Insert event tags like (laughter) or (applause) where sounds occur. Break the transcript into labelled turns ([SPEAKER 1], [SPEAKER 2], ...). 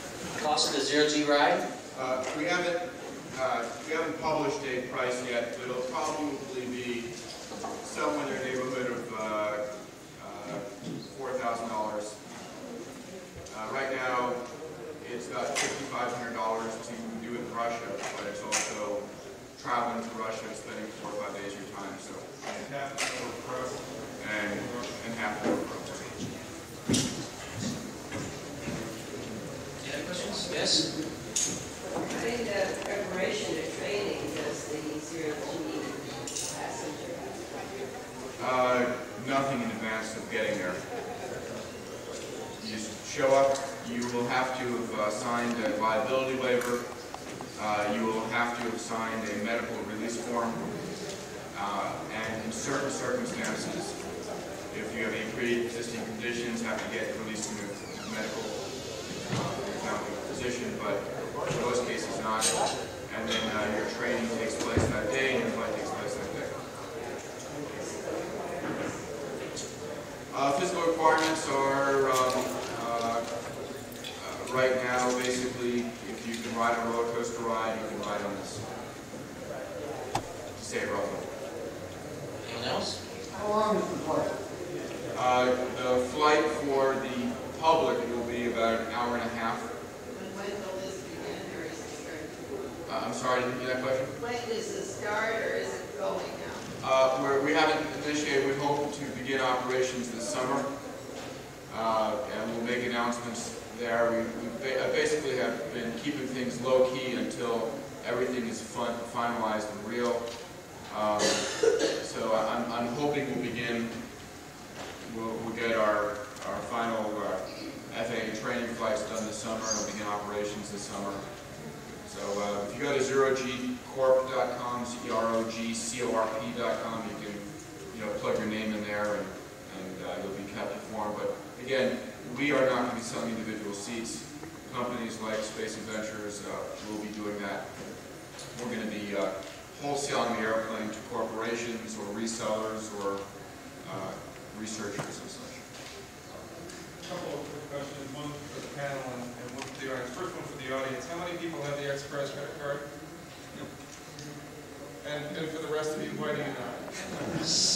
[SPEAKER 1] Cost of the zero G ride?
[SPEAKER 2] Uh, We haven't, uh, we haven't published a price yet, but it'll probably be somewhere in the neighborhood of uh, uh, $4,000. Uh, Right now, it's about $5,500 to do with Russia, but it's also traveling to Russia and spending four or five days of your time, so. And, and half the work
[SPEAKER 1] Any other questions? Yes?
[SPEAKER 3] In the preparation or training, does the zero G passenger?
[SPEAKER 2] Uh, nothing in advance of getting there. You just show up, you will have to have uh, signed a liability waiver, uh, you will have to have signed a medical release form, uh, and in certain circumstances, if you have any pre-existing conditions, have to get released from a medical, uh, example, physician, but in most cases not. And then uh, your training takes place that day, and your flight takes place that day. Uh, Physical requirements are, um, uh, uh, right now, basically, if you can ride a roller coaster ride, you can ride on this. To say it roughly.
[SPEAKER 1] Anyone else?
[SPEAKER 4] How long is the flight?
[SPEAKER 2] Uh, The flight for the public will be about an hour and a half.
[SPEAKER 3] When, when will this begin, or is it starting?
[SPEAKER 2] Uh, I'm sorry, didn't you get that question?
[SPEAKER 3] When does it start, or is it going now?
[SPEAKER 2] Uh, we're- We haven't initiated, we hope to begin operations this summer, Uh, and we'll make announcements there. We we ba- basically have been keeping things low-key until everything is fin- finalized and real. Um, So I'm I'm hoping we'll begin, we'll we'll get our our final uh, FAA training flights done this summer, and we'll begin operations this summer. So uh, if you go to zerogcorp.com, Z-E-R-O-G-C-O-R-P.com, you can, you know, plug your name in there and, and uh, you'll be kept informed. But again, we are not going to be selling individual seats. Companies like Space Adventures uh, will be doing that. We're going to be uh, wholesaling the airplane to corporations or resellers or uh, researchers and such.
[SPEAKER 4] A Couple of quick questions, one for the panel and the audience. First one for the audience, how many people have the X Prize credit card? And, and for the rest of you, why do you not? (laughs)